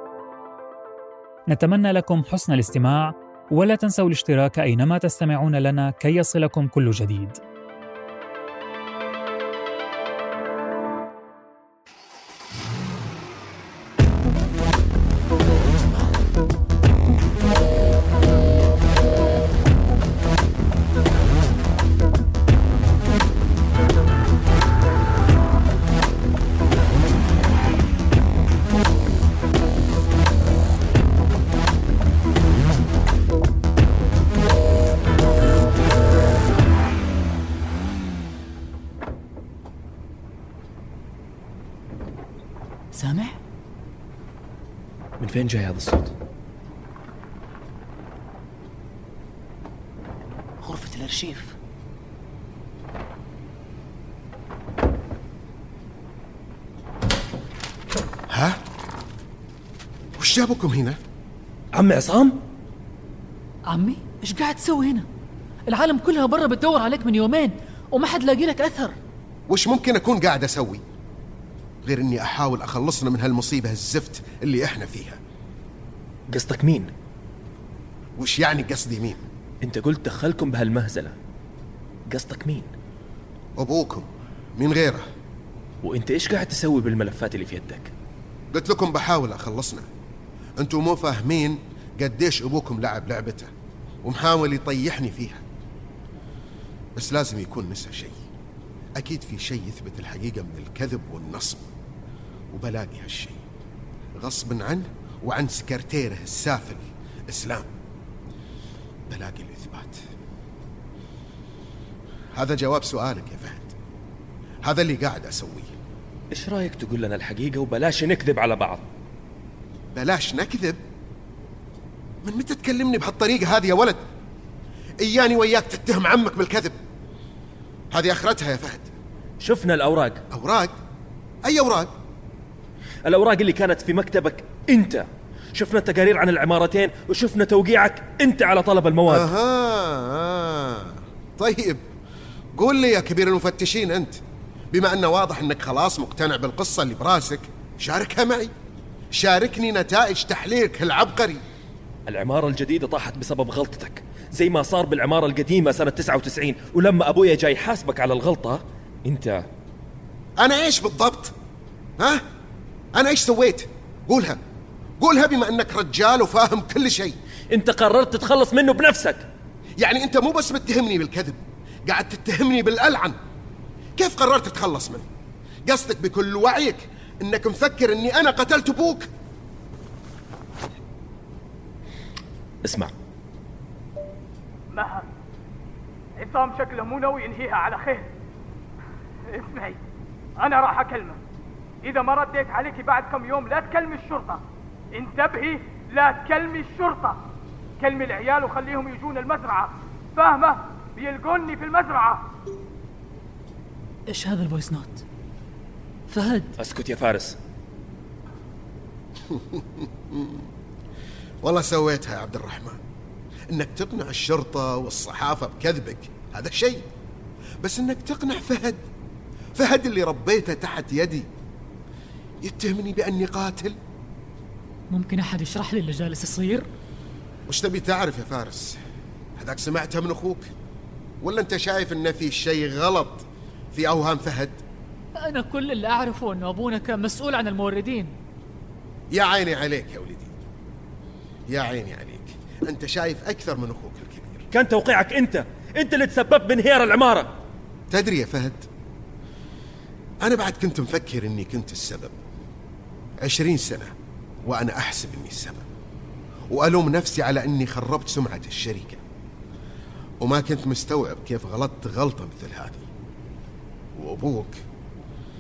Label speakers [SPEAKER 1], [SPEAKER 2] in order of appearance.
[SPEAKER 1] نتمنى لكم حسن الاستماع ولا تنسوا الاشتراك أينما تستمعون لنا كي يصلكم كل جديد.
[SPEAKER 2] فين جاي هذا الصوت؟
[SPEAKER 3] غرفة الأرشيف
[SPEAKER 4] ها؟ وش جابكم هنا؟
[SPEAKER 2] عمي عصام؟
[SPEAKER 3] عمي إيش قاعد تسوي هنا؟ العالم كلها برا بتدور عليك من يومين وما حد لاقي لك أثر
[SPEAKER 4] وش ممكن أكون قاعد أسوي؟ غير إني أحاول أخلصنا من هالمصيبة الزفت اللي إحنا فيها
[SPEAKER 2] قصدك مين؟
[SPEAKER 4] وش يعني قصدي مين؟
[SPEAKER 2] أنت قلت دخلكم بهالمهزلة قصدك مين؟
[SPEAKER 4] أبوكم من غيره
[SPEAKER 2] وأنت إيش قاعد تسوي بالملفات اللي في يدك؟
[SPEAKER 4] قلت لكم بحاول أخلصنا أنتم مو فاهمين قديش أبوكم لعب لعبته ومحاول يطيحني فيها بس لازم يكون نسى شيء أكيد في شيء يثبت الحقيقة من الكذب والنصب وبلاقي هالشيء غصبا عنه وعن سكرتيره السافل إسلام. بلاقي الإثبات. هذا جواب سؤالك يا فهد. هذا اللي قاعد أسويه.
[SPEAKER 2] إيش رأيك تقول لنا الحقيقة وبلاش نكذب على بعض؟
[SPEAKER 4] بلاش نكذب؟ من متى تكلمني بهالطريقة هذه يا ولد؟ إياني وياك تتهم عمك بالكذب. هذه آخرتها يا فهد.
[SPEAKER 2] شفنا الأوراق.
[SPEAKER 4] أوراق؟ أي أوراق؟
[SPEAKER 2] الأوراق اللي كانت في مكتبك أنت. شفنا التقارير عن العمارتين وشفنا توقيعك أنت على طلب المواد.
[SPEAKER 4] أها آه. طيب قول لي يا كبير المفتشين أنت بما أنه واضح أنك خلاص مقتنع بالقصة اللي براسك شاركها معي. شاركني نتائج تحليلك العبقري.
[SPEAKER 2] العمارة الجديدة طاحت بسبب غلطتك. زي ما صار بالعمارة القديمة سنة 99 ولما أبويا جاي حاسبك على الغلطة أنت
[SPEAKER 4] أنا إيش بالضبط؟ ها؟ أنا إيش سويت؟ قولها. قولها بما أنك رجال وفاهم كل شيء.
[SPEAKER 2] أنت قررت تتخلص منه بنفسك.
[SPEAKER 4] يعني أنت مو بس متهمني بالكذب قاعد تتهمني بالألعن. كيف قررت تتخلص منه؟ قصدك بكل وعيك إنك مفكر إني أنا قتلت أبوك؟
[SPEAKER 2] اسمع.
[SPEAKER 5] مها عصام شكله مو ناوي ينهيها على خير. اسمعي أنا راح أكلمه. إذا ما رديت عليك بعد كم يوم لا تكلمي الشرطة. انتبهي لا تكلمي الشرطة. كلمي العيال وخليهم يجون المزرعة. فاهمة؟ بيلقوني في المزرعة.
[SPEAKER 3] إيش هذا الفويس نوت؟ فهد.
[SPEAKER 2] أسكت يا فارس.
[SPEAKER 4] والله سويتها يا عبد الرحمن. إنك تقنع الشرطة والصحافة بكذبك هذا شيء. بس إنك تقنع فهد. فهد اللي ربيته تحت يدي. يتهمني بأني قاتل؟
[SPEAKER 3] ممكن أحد يشرح لي اللي جالس يصير؟
[SPEAKER 4] وش تبي تعرف يا فارس؟ هذاك سمعتها من أخوك؟ ولا أنت شايف إن في شيء غلط في أوهام فهد؟
[SPEAKER 3] أنا كل اللي أعرفه إنه ابونا كان مسؤول عن الموردين.
[SPEAKER 4] يا عيني عليك يا ولدي. يا عيني عليك. أنت شايف أكثر من أخوك الكبير.
[SPEAKER 2] كان توقيعك أنت. أنت اللي تسببت بانهيار العمارة.
[SPEAKER 4] تدري يا فهد أنا بعد كنت مفكر إني كنت السبب. عشرين سنة وأنا أحسب إني السبب وألوم نفسي على إني خربت سمعة الشركة وما كنت مستوعب كيف غلطت غلطة مثل هذه وأبوك